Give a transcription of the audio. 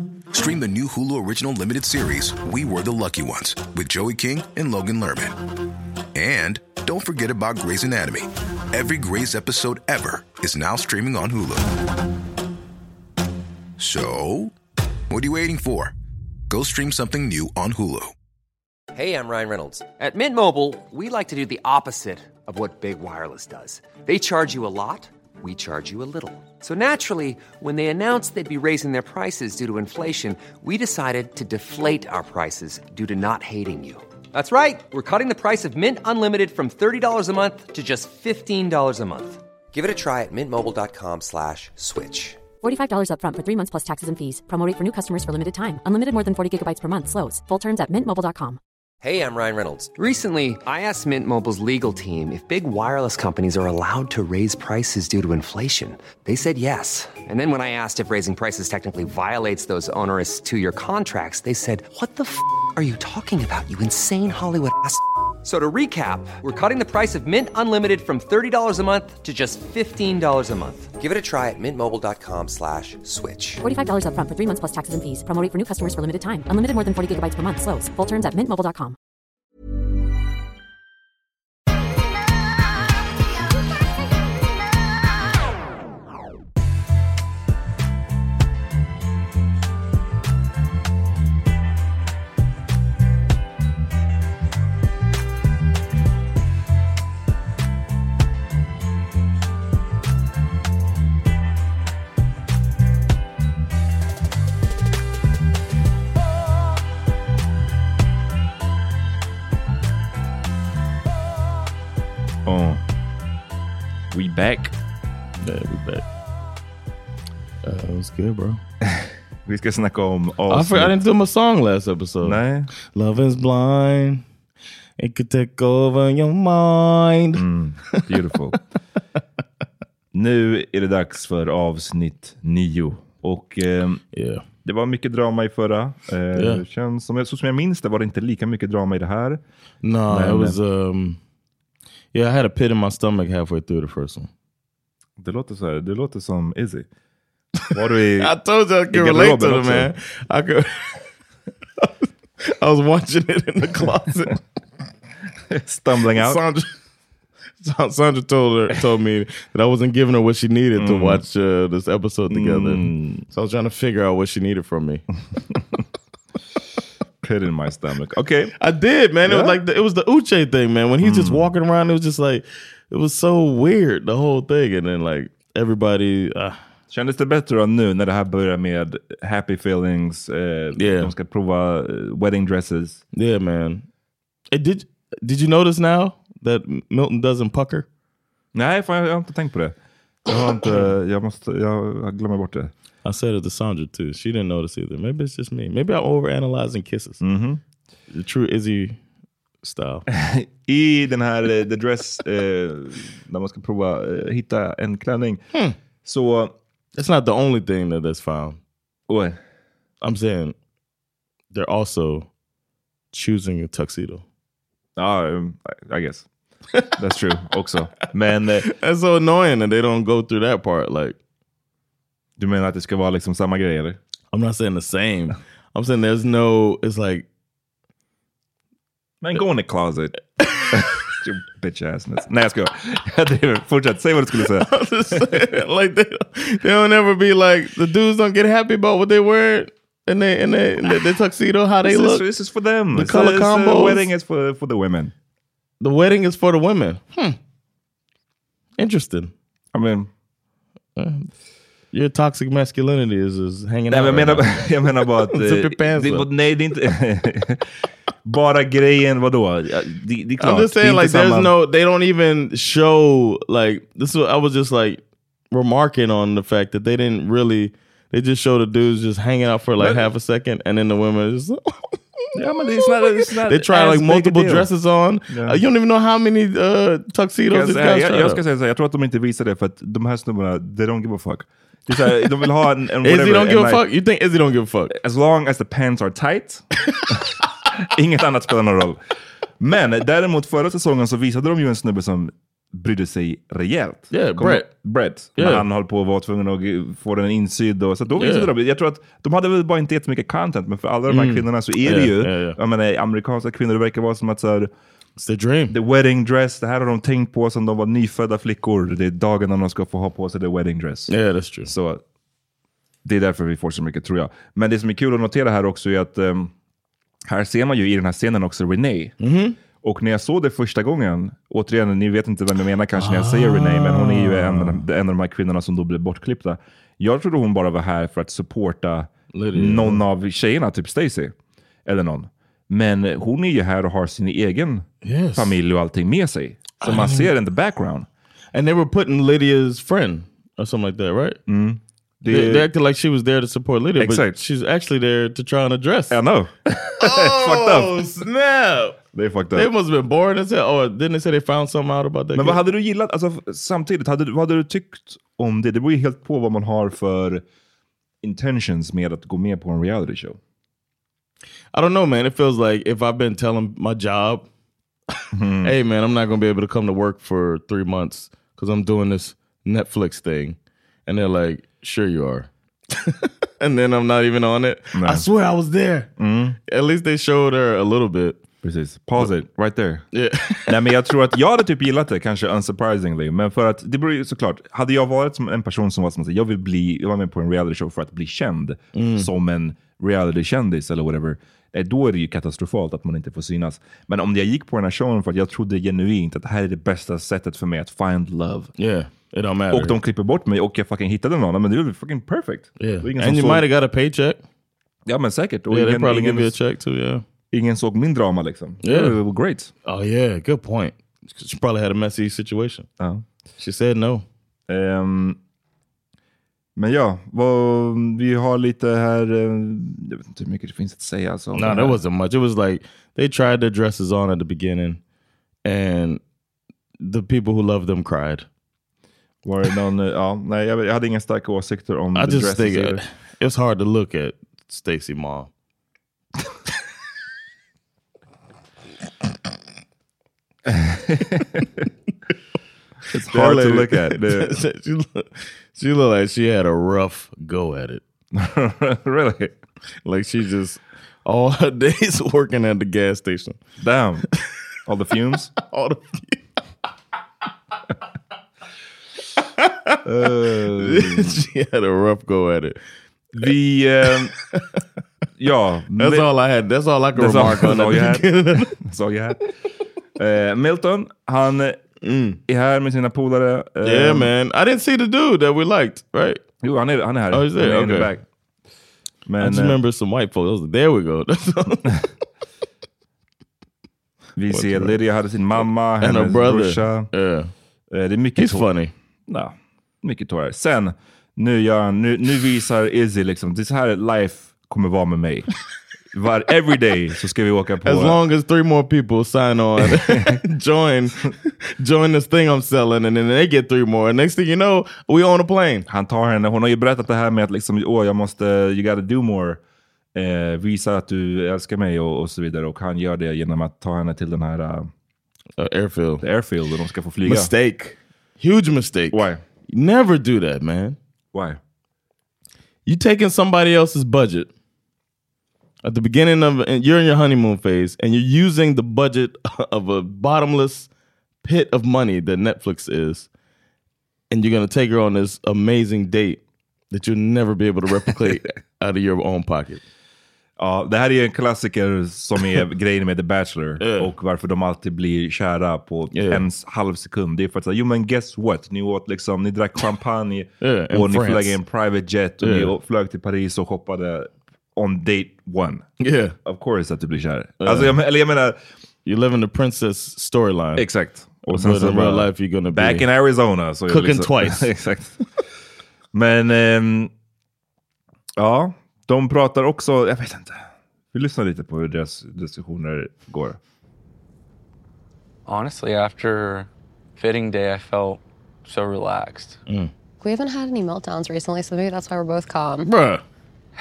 Stream the new Hulu original limited series We Were the Lucky Ones with Joey King and Logan Lerman. And don't forget about Grey's Anatomy. Every Grey's episode ever is now streaming on Hulu. So, what are you waiting for? Go stream something new on Hulu. Hey, I'm Ryan Reynolds. At Mint Mobile, we like to do the opposite of what Big Wireless does. They charge you a lot, we charge you a little. So naturally, when they announced they'd be raising their prices due to inflation, we decided to deflate our prices due to not hating you. That's right. We're cutting the price of Mint Unlimited from $30 a month to just $15 a month. Give it a try at mintmobile.com slash switch. $45 upfront for three months plus taxes and fees. Promo rate for new customers for limited time. Unlimited more than 40 gigabytes per month. Slows. Full terms at mintmobile.com. Hey, I'm Ryan Reynolds. Recently, I asked Mint Mobile's legal team if big wireless companies are allowed to raise prices due to inflation. They said yes. And then when I asked if raising prices technically violates those onerous two year contracts, they said, What the f are you talking about, you insane Hollywood ass? f- a-" So to recap, we're cutting the price of Mint Unlimited from $30 a month to just $15 a month. Give it a try at mintmobile.com slash switch. $45 upfront for three months plus taxes and fees. Promo rate for new customers for limited time. Unlimited more than 40 gigabytes per month. Slows. Full terms at mintmobile.com. Oh, we back. Yeah, we back. Uh, it was good, bro. Vi ska snacka om I, forgot, I avsnitt. didn't do my song last episode. Nej. Love is blind. It could take over your mind. Mm, Beautiful. nu är det dags för avsnitt nio. Och ehm, Yeah. det var mycket drama i förra. Eh, Ja. känns som, så som jag minns det var det inte lika mycket drama i det här. No, Man, it was. Um, yeah, I had a pit in my stomach halfway through the first one. Det låter så här, det låter som Izzy. Var du i... I told you I could You got a relate little to bit the man. I could. I was watching it in the closet. stumbling out? Sandra, Sa- Sandra told her told me that I wasn't giving her what she needed to watch uh, this episode together. So I was trying to figure out what she needed from me. Pit in my stomach. Okay. I did, man. It Yeah? was like the, it was the Uche thing, man. When he was just walking around, it was just like it was so weird the whole thing. And then like everybody, uh, Kändes det bättre då nu när det här börjar med happy feelings? Eh, Yeah. De ska prova eh, wedding dresses. yeah, man. It did did you notice now that Milton doesn't pucker? Nej, fan, jag har inte tänkt på det. Jag, har inte, jag, måste, jag glömmer bort det. I said it to Sandra too. She didn't notice either. Maybe it's just me. Maybe I'm overanalyzing kisses. Mm-hmm. The true Izzy style. I den här eh, The Dress, eh, när man ska prova eh, hitta en klänning, Hmm. så... That's not the only thing that that's found. Oj. I'm saying they're also choosing a tuxedo. Ja, um, I- I guess. That's true också. Men eh, That's so annoying that they don't go through that part. Like, du menar att det ska vara liksom samma grej eller? I'm not saying the same. I'm saying there's no, it's like, Men go in the closet. Your bitch assness. Nej jag skojar. Jag driver. Fortsätt, säg vad du skulle säga. I'm just saying, like they, they don't ever be like, the dudes don't get happy about what they wear and they, and they, and they, the tuxedo, how they This is, look. this is for them. The This color is, uh, combos. wedding is for, for the women. The wedding is for the women. Hmm. Interesting. I mean, Your toxic masculinity is, is hanging Nej, out. men jag, menar, right now. jag menar bara att... eh, Zip your pants det, up. nej, det är inte... bara grejen, vadå? Ja, Det, det är klart. I'm just det är saying, inte like, samma- there's no, they don't even show, like, this was, I was just, like, remarking on the fact that they didn't really, they just show the dudes just hanging out for, like, But- half a second, and then the women just, Ja, men it's not- it's not they try, as like, big a multiple deal. dresses on. Yeah. Uh, you don't even know how many uh, Jag, tuxedos kan this säga, guy's jag, tried jag out. ska säga så här, jag tror att de inte visar det för att de här snubbarna, they don't give a fuck. Det är så här, de vill ha en, en whatever. Izzy don't and give a like, fuck? You think Izzy don't give a fuck? As long as the pants are tight. Inget annat spelar någon roll. Men däremot förra säsongen så visade de ju en snubbe som brydde sig rejält. Yeah, Kommer- Brett. Brett. Yeah. När han höll på och var tvungen att g- få den insydd. Och, så då visade Yeah. de, jag tror att de hade väl bara inte jättemycket content, men för alla Mm. de här kvinnorna så är det Yeah, ju, yeah, yeah. jag menar amerikanska kvinnor, det verkar vara som att så här, It's the dream. the wedding dress, det här har de tänkt på sedan de var nyfödda flickor. Det är dagen när de ska få ha på sig the wedding dress. yeah, that's true. Så det är därför vi får så mycket tror jag. Men det som är kul att notera här också är att ehm, här ser man ju i den här scenen också Renee. Mhm. Och när jag såg det första gången, återigen, ni vet inte vem jag menar kanske när jag säger Renee, men hon är ju en, Ah. av- en av de här kvinnorna som då blev bortklippta. Jag trodde hon bara var här för att supporta Lydia. någon av tjejerna, typ Stacy eller någon. Men hon är ju här och har sin egen Yes. Ah, familj och allting med sig. Som man ser in the background. And they were putting Lydia's friend or something like that, right? Mm-hmm. They, they acted like she was there to support Lydia, Exact. but she's actually there to try on a dress. I know. Oh, snap! They fucked up. They must have been bored as hell. Oh, didn't they say they found something out about that? Men vad kid? hade du gillat, alltså, f- samtidigt, hade, du- vad hade du tyckt om det? Det beror ju helt på vad man har för intentions med att gå med på en reality show. I don't know, man. It feels like if I've been telling my job, hey, man, I'm not going to be able to come to work for three months because I'm doing this Netflix thing. And they're like, sure you are. and then I'm not even on it. I swear I was there. At least they showed her a little bit. Mm-hmm. Precis. Pause it, right there. Yeah. Nej men jag tror att jag hade typ gillat det, kanske unsurprisingly. Men för att, det beror ju såklart, hade jag varit som en person som var som att jag vill bli, jag var med på en reality show för att bli känd Mm. som en reality-kändis eller whatever. eh, Då är det ju katastrofalt att man inte får synas. Men om jag gick på den här showen för att jag trodde genuint att det här är det bästa sättet för mig att find love. yeah. It don't matter. Och de klipper bort mig och jag fucking hittade någon. Men det är väl fucking perfect. Det var yeah. ingen som And you såg- might have got a paycheck. Ja men säkert. Och Yeah, they ingen, probably give you ingen, a check too. Yeah. ingen såg min drama liksom. Yeah. Det var great. Oh, yeah. Good point. She probably had a messy situation. Ja. She said no. Um, Ehm, men ja, vad, vi har lite här... ehm, Jag vet inte hur mycket det finns att säga. Alltså, om No, det there här. wasn't much. It was like they tried their dresses on at the beginning, and the people who loved them cried. Var det någon, eh, ja, nej, jag, jag hade inga starka åsikter om I the dresses just think either. uh, it's hard to look at Stacy mom. It's hard to look at. Det- she, look, she looked like she had a rough go at it. really? Like she just all her days working at the gas station. Damn. All the fumes? All the, Eh, she had a rough go at it. vi... ehm, ja. That's men- all I had. That's all I could That's all- remark on. that's all you had? at the beginning. såg jag här. Eh, Milton, han eh, är här med sina polare. Eh, Mm. yeah, man. I didn't see the dude that we liked, right? Jo, han är, han är här. Oh, he's Han there. är in the Okay. back. Men I just eh, remember some white folks. I was like, there we go. vi ser Lydia hade sin mamma, And her hennes brorsa. brother. Yeah. Eh, det är mycket He's tår. funny. Ja, mycket tårar. Sen, nu, gör han, nu, nu visar Izzy liksom, det är så här life kommer vara med mig. Var, every day så ska vi åka på... As long as three more people sign on, join join this thing I'm selling, and then they get three more. And next thing you know, we on a plane. Han tar henne, hon har ju berättat det här med att liksom, åh, jag måste, you gotta do more. Eh, visa att du älskar mig och, och så vidare. Och han gör det genom att ta henne till den här eh, Uh, airfield. airfield och de ska få flyga. Mistake. Huge mistake. Why? Never do that, man. Why? You taking somebody else's budget at the beginning of and you're in your honeymoon phase and you're using the budget of a bottomless pit of money that Netflix is, and you're gonna take her on this amazing date that you'll never be able to replicate out of your own pocket. Ja, det här är ju en klassiker som är grejen med The Bachelor och varför de alltid blir kära på Yeah. en s- halv sekund. Det är för att säga, jo men guess what? Ni åt liksom, ni drack champagne Yeah, in och ni France. flög i en private jet och Yeah. ni flög till Paris och hoppade on date one. Yeah. Of course att du blir kär. Alltså, jag, men- eller jag menar, You're living the princess storyline. Exakt. Och But in real life you're gonna back be in Arizona. Så är det Cooking twice. Exakt. Men ehm, ja, de pratar också, jag vet inte. Vi lyssnar lite på hur deras diskussioner går. Honestly, after fitting day, I felt so relaxed. We haven't had any meltdowns recently, so maybe that's why we're both calm. Bruh.